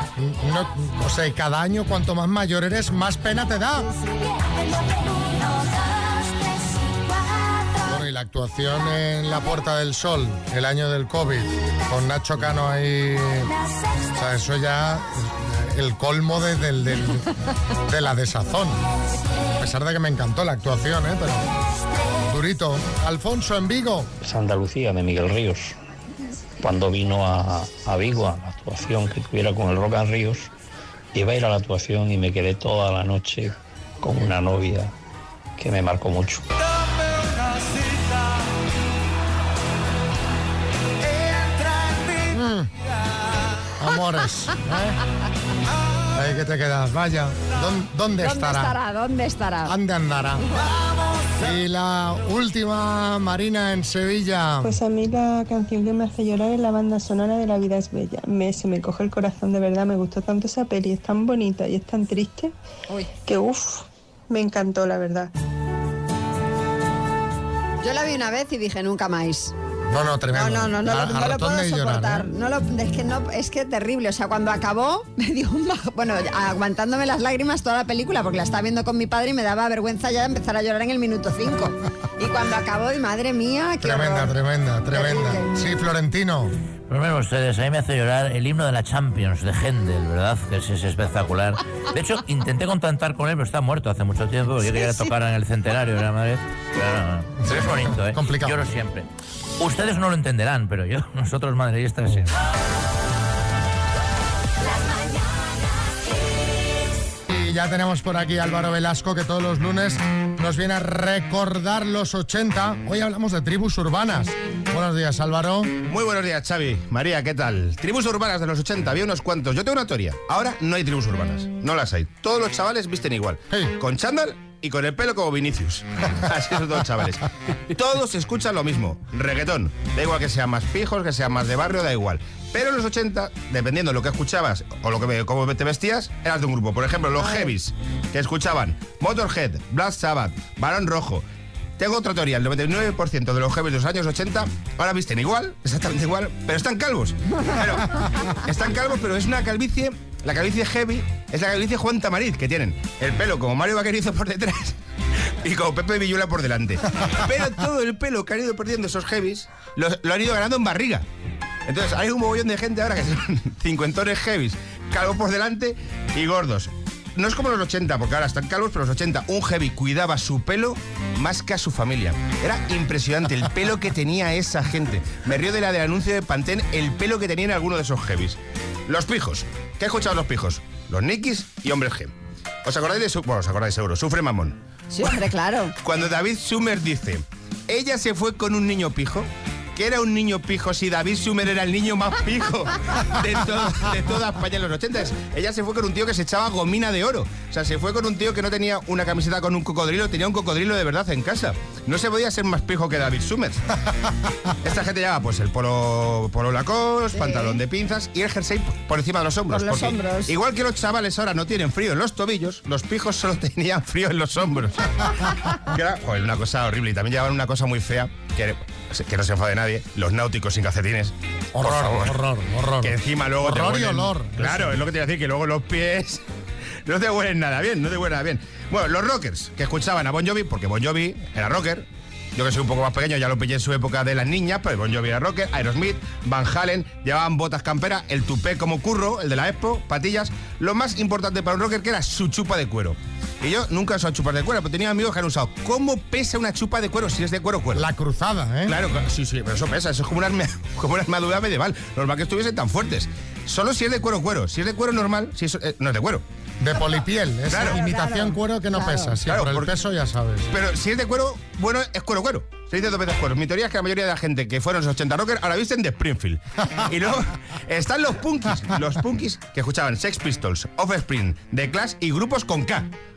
No, o sea, y cada año cuanto más mayor eres, más pena te da. Bueno, y la actuación en La Puerta del Sol, el año del COVID, con Nacho Cano ahí. O sea, eso ya es el colmo de, del- del- de la desazón. A pesar de que me encantó la actuación, ¿eh? Pero. Durito. Alfonso en Vigo. Santa Lucía de Miguel Ríos. Cuando vino a, a Vigo a la actuación que tuviera con el Rock and Ríos, iba a ir a la actuación y me quedé toda la noche con una novia que me marcó mucho. Ah. Mm. Amores. ¿eh? Ahí que te quedas, vaya. ¿Dónde, dónde ¿Dónde estará? ¿Dónde estará? ¿Dónde andará? Y la última, Marina en Sevilla. Pues a mí la canción que me hace llorar es la banda sonora de La vida es bella. Me, se me coge el corazón de verdad, me gustó tanto esa peli, es tan bonita y es tan triste que uff, me encantó la verdad. Yo la vi una vez y dije nunca más. No, no, No, tremendo. no, no, no, A- lo- a no lo ratón puedo de llorar, soportar. ¿eh? No lo- es que no, es que terrible. O sea, cuando acabó me dio un bajo, bueno, aguantándome las lágrimas toda la película porque la estaba viendo con mi padre y me daba vergüenza ya empezar a llorar en el minuto 5. Y cuando acabó, y madre mía, qué ¿eh? Tremenda, horror. tremenda, tremenda. Sí, Florentino. Pues miren ustedes, a mí me hace llorar el himno de la Champions de Händel, ¿verdad? Que es, es espectacular. De hecho, intenté contactar con él, pero está muerto hace mucho tiempo. porque Yo quería tocar en el centenario de la madre. Pero, no, pero es bonito, ¿eh? Complicado. Lloro siempre. Ustedes no lo entenderán, pero yo, nosotros madridistas, sí. Y ya tenemos por aquí a Álvaro Velasco, que todos los lunes nos viene a recordar los 80. Hoy hablamos de tribus urbanas. Buenos días, Álvaro. Muy buenos días, Xavi. María, ¿qué tal? Tribus urbanas de los 80, había unos cuantos. Yo tengo una teoría. Ahora no hay tribus urbanas. No las hay. Todos los chavales visten igual. Con chándal y con el pelo como Vinicius. Así son todos chavales. Todos escuchan lo mismo, reggaetón. Da igual que sean más fijos, que sean más de barrio, da igual. Pero en los 80, dependiendo de lo que escuchabas o lo que, cómo te vestías, eras de un grupo. Por ejemplo, los heavies, que escuchaban Motorhead, Black Sabbath, Barón Rojo, tengo otra teoría, el 99% de los heavies de los años 80 ahora visten igual, exactamente igual, pero están calvos. Claro, están calvos, pero es una calvicie, la calvicie heavy es la calvicie Juan Tamariz que tienen. El pelo como Mario Vaquerizo por detrás y como Pepe Villuela por delante. Pero todo el pelo que han ido perdiendo esos heavies lo, lo han ido ganando en barriga. Entonces hay un mogollón de gente ahora que son cincuentones heavies, calvos por delante y gordos. No es como los 80, porque ahora están calvos, pero los 80 un heavy cuidaba su pelo más que a su familia. Era impresionante el pelo que tenía esa gente. Me río de la del anuncio de Pantene, el pelo que tenían algunos de esos heavies. Los pijos. ¿Qué he escuchado los pijos? Los Nikis y Hombres G. ¿Os acordáis de su... Bueno, os acordáis seguro. Sufre mamón. Sí, hombre, claro. Cuando David Sumer dice, ella se fue con un niño pijo, que era un niño pijo si David Sumer era el niño más pijo de, to- de toda España en los 80. Ella se fue con un tío que se echaba gomina de oro. O sea, se fue con un tío que no tenía una camiseta con un cocodrilo, tenía un cocodrilo de verdad en casa. No se podía ser más pijo que David Sumer. Esta gente llevaba pues el polo, polo Lacoste, pantalón de pinzas y el jersey por encima de los hombros. Por los porque hombros. Igual que los chavales ahora no tienen frío en los tobillos, los pijos solo tenían frío en los hombros. Que era, joder, una cosa horrible. Y también llevaban una cosa muy fea, que, que no se enfade nadie, los náuticos sin calcetines. Horror, Por favor. horror, horror. Que encima luego te Horror y huelen- olor. Claro, Eso. es lo que te iba a decir, que luego los pies no te huelen nada bien, no te huelen nada bien. Bueno, los rockers, que escuchaban a Bon Jovi, porque Bon Jovi era rocker. Yo que soy un poco más pequeño, ya lo pillé en su época de las niñas, pero Bon Jovi era rocker, Aerosmith, Van Halen, llevaban botas camperas, el tupé como curro, el de la Expo, patillas. Lo más importante para un rocker que era su chupa de cuero. Y yo nunca he usado chupas de cuero, pero tenía amigos que han usado. ¿Cómo pesa una chupa de cuero si es de cuero cuero? La cruzada, ¿eh? Claro, claro, sí, sí, pero eso pesa, eso es como una, arma- como una armadura medieval. Normal que estuviesen tan fuertes. Solo si es de cuero cuero. Si es de cuero normal, si es- eh, no es de cuero. De polipiel, es Claro. imitación cuero que no Claro. pesa. Sí, Claro, por el porque- peso ya sabes. Pero si es de cuero, bueno, es cuero cuero. Se dice dos veces cuero. Mi teoría es que la mayoría de la gente que fueron los 80 rockers ahora visten de Springfield. Y luego están los punkis. Los punkis que escuchaban Sex Pistols, Offspring, The Clash y grupos con K.